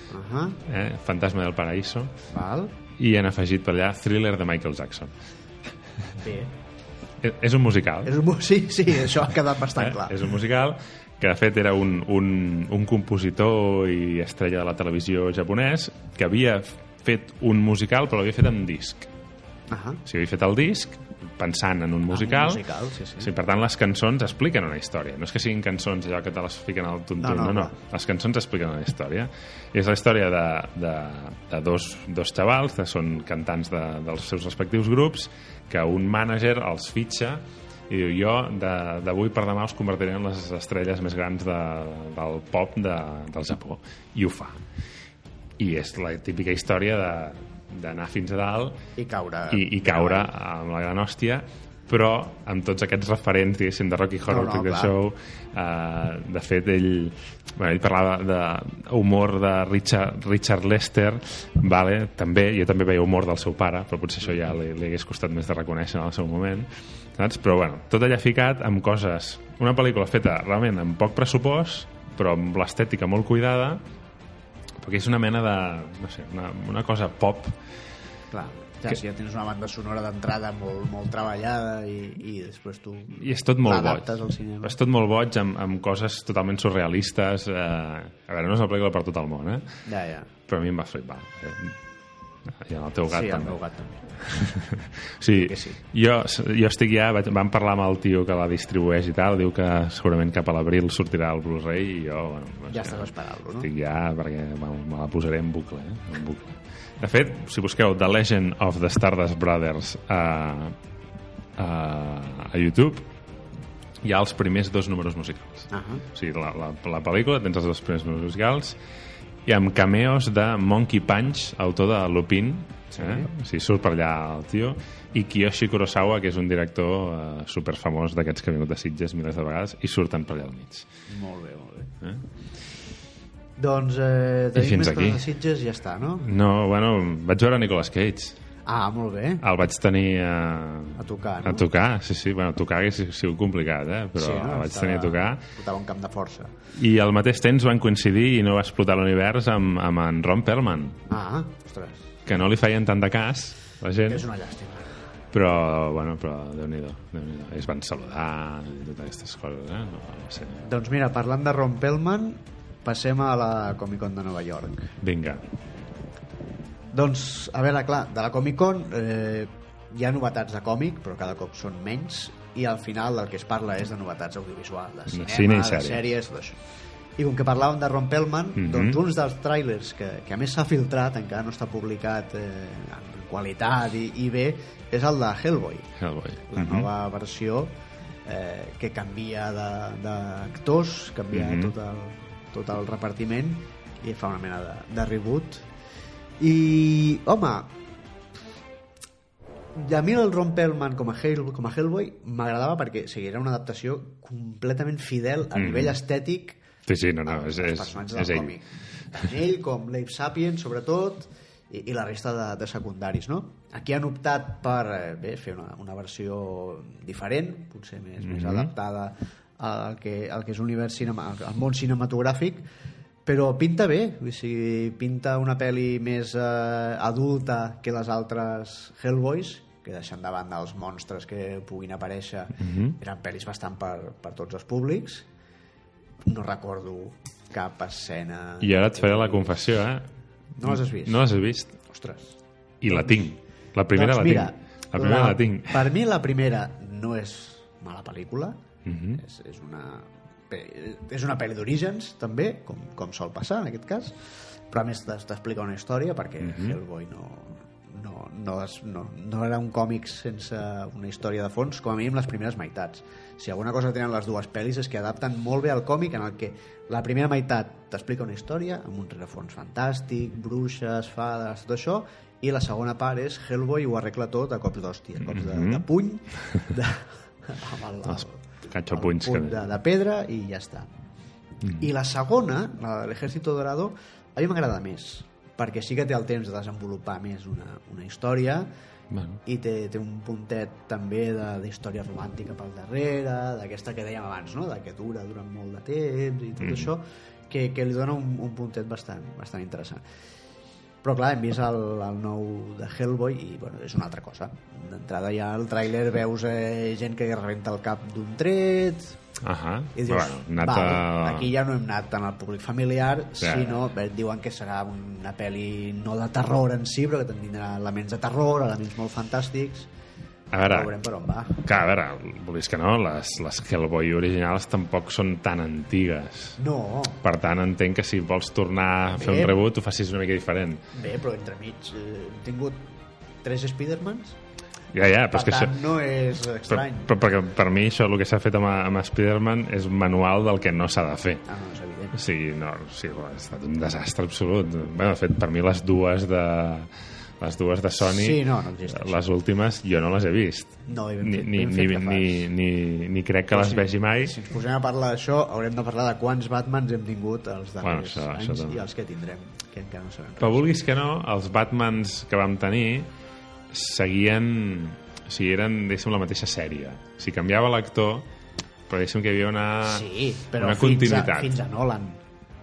Uh -huh. eh, Fantasma del Paraíso, Val. i han afegit per allà Thriller de Michael Jackson. Bé. És, és un musical. És un... mu- Sí, sí, això ha quedat bastant Eh? clar. És un musical que de fet era un, un, un compositor i estrella de la televisió japonès que havia fet un musical però l'havia fet amb disc. Uh -huh. O sigui, havia fet el disc pensant en un musical, Ah, musical, sí, sí. O sigui, per tant, les cançons expliquen una història. No és que siguin cançons allò que te les fiquen al tuntun, No, no, no, no. no. Les cançons expliquen una història. És la història de, de, de dos, dos xavals que són cantants de, dels seus respectius grups que un mànager els fitxa i diu, jo de- d'avui per demà us convertiré en les estrelles més grans de, del pop de, del Japó. I ho fa. I és la típica història de d'anar fins a dalt I caure... i, i caure amb la gran hòstia però amb tots aquests referents diguéssim de Rocky No, Horror no, Picture clar. Show eh, de fet ell bueno, ell parlava de humor de Richard, Richard Lester vale? també, jo també veia humor del seu pare però potser això ja li, li hagués costat més de reconèixer en el seu moment saps? però bueno, tot allà ficat amb coses una pel·lícula feta realment amb poc pressupost però amb l'estètica molt cuidada perquè és una mena de, no sé, una, una cosa pop Clar, ja, Que- si ja tens una banda sonora d'entrada molt, molt treballada i, i després tu i és tot molt boig. l'adaptes al cinema. És tot molt boig amb, amb coses totalment surrealistes. Eh... A veure, no és una pel·lícula per tot el món, eh? Ja, ja. Però a mi em va flipar. Eh, I en el teu gat sí, el també. meu gat també. Sí, que sí. jo, jo estic ja... Vaig, vam parlar amb el tio que la distribueix i tal, diu que segurament cap a l'abril sortirà el Blu-ray i jo... Bueno, doncs no Ja sé, estàs esperant-lo, no? Estic ja perquè me, me la posaré en bucle, eh? en bucle. De fet, si busqueu The Legend of the Stardust Brothers a, a, a YouTube, hi ha els primers dos números musicals. Ah -huh. O sigui, la, la, la pel·lícula, tens els dos primers números musicals, i amb cameos de Monkey Punch, autor de Lupin, sí. eh? o sigui, surt per allà el tio, i Kiyoshi Kurosawa, que és un director eh, superfamós d'aquests que ha vingut de Sitges milers de vegades, i surten per allà al mig. Molt bé, molt bé. Eh? Doncs eh, tenim fins més aquí. coses de Sitges i ja està, no? No, bueno, vaig veure Nicolas Cage. Ah, molt bé. El vaig tenir a... A tocar, no? A tocar, sí, sí. Bueno, tocar hagués sigut complicat, eh? Però Sí, no? el vaig Estava- tenir a tocar. Portava un camp de força. I al mateix temps van coincidir i no va explotar l'univers amb, amb en Ron Perlman, Ah, ostres. que no li feien tant de cas, la gent, És una llàstima. però, bueno, però Déu-n'hi-do, déu nhi Ells van saludar i totes aquestes coses, eh? No, no sé. Doncs mira, parlant de Ron Pellman, passem a la Comic-Con de Nova York. Vinga, Doncs, a veure, clar, de la Comic-Con eh, hi ha novetats de còmic, però cada cop són menys, i al final del que es parla és de novetats audiovisuals, de cinema, cine i de sèries. sèries, tot això. I com que parlàvem de Ron Pellman, mm -hmm. Mhm. doncs uns dels trailers que, que a més s'ha filtrat, encara no està publicat eh, en qualitat i, i bé, és el de Hellboy, Hellboy. la nova versió eh, que canvia de- d'actors, canvia Mhm. tot, el, tot el repartiment i fa una mena de, de reboot. I, home, i a mi el Ron Perlman com a, Hell, com a Hellboy m'agradava perquè o sigui, era una adaptació completament fidel a nivell estètic Sí, sí, no, no, és, Ah, els és, personatges és del ell. còmic. Tant ell com l'Ape Sapien, sobretot, i, i la resta de, de secundaris, no? Aquí han optat per eh, bé, fer una, una versió diferent, potser més, mm -hmm. Mhm. més adaptada al que, al que és l'univers cinema, al, al món cinematogràfic, però pinta bé, o sigui, pinta una pel·li més eh, adulta que les altres Hellboys, que deixant de banda els monstres que puguin aparèixer, Mhm. eren pel·lis bastant per, per tots els públics, no recordo cap escena... I ara et faré la confessió, eh? No les has vist? No les has vist? Ostres. I la tinc. La primera Doncs la tinc. La primera la, tinc. Per mi la primera no és mala pel·lícula, Mhm. és, és una pe- és una pel·li d'orígens també, com, com sol passar en aquest cas però a més t'es- t'explica una història perquè Hellboy no, no, no, es, no, no era un còmic sense una història de fons com a mínim les primeres meitats si alguna cosa tenen les dues pel·lis és que adapten molt bé al còmic en el que la primera meitat t'explica una història amb un rerefons fantàstic, bruixes, fades, tot això i la segona part és Hellboy ho arregla tot a cops d'hòstia, a cops de, de puny de, amb el, el, Catxapunys el que... punt de, de pedra i ja està. Mm. I la segona, la de l'Ejército Dorado, a mi m'agrada més, perquè sí que té el temps de desenvolupar més una, una història Bueno. i té, té un puntet també de- d'història romàntica pel darrere, d'aquesta que dèiem abans, no? de que dura durant molt de temps i tot mm. això, que, que li dona un, un puntet bastant, bastant interessant. Però clar, hem vist el, el nou de Hellboy i bueno, és una altra cosa. D'entrada ja al tràiler veus eh, gent que rebenta el cap d'un tret Ahà. i dius, Bueno, anat "Val, a... aquí ja no hem anat tant al públic familiar, Sí. sinó bé, diuen que serà una pel·li no de terror en si, però que tindrà elements de terror, elements molt fantàstics. A veure, Veurem per on va. que, a veure, vulguis que no, les, les Hellboy originals tampoc són tan antigues. No, Per tant, entenc que si vols tornar a fer Bé. un rebut ho facis una mica diferent. bé, però entremig eh, hem tingut tres Spidermans, Ja, ja, per però és que això... tant no és Per, estrany. per, perquè per mi això el que s'ha fet amb, amb Spider-Man és manual del que no s'ha de fer. Ah, no, és evident. O sigui, no, o sigui, ha estat un desastre absolut. Bé, de fet, per mi les dues de, les dues de Sony, Sí, no, no existeix. les últimes, jo no les he vist. No, i ben eh, Ni, fet- ni, ben fet ni, que fas. ni, ni, ni crec que les vegi mai. Si ens posem a parlar d'això, haurem de parlar de quants Batmans hem tingut els Bueno, darrers això- anys això també. i els que tindrem, que encara no sabem res. Però vulguis que no, els Batmans que vam tenir seguien... O sigui, eren, diguéssim, la mateixa sèrie. O sigui, canviava l'actor, però diguéssim que hi havia una, Sí, però Ah. una fins a, continuïtat. fins a Nolan.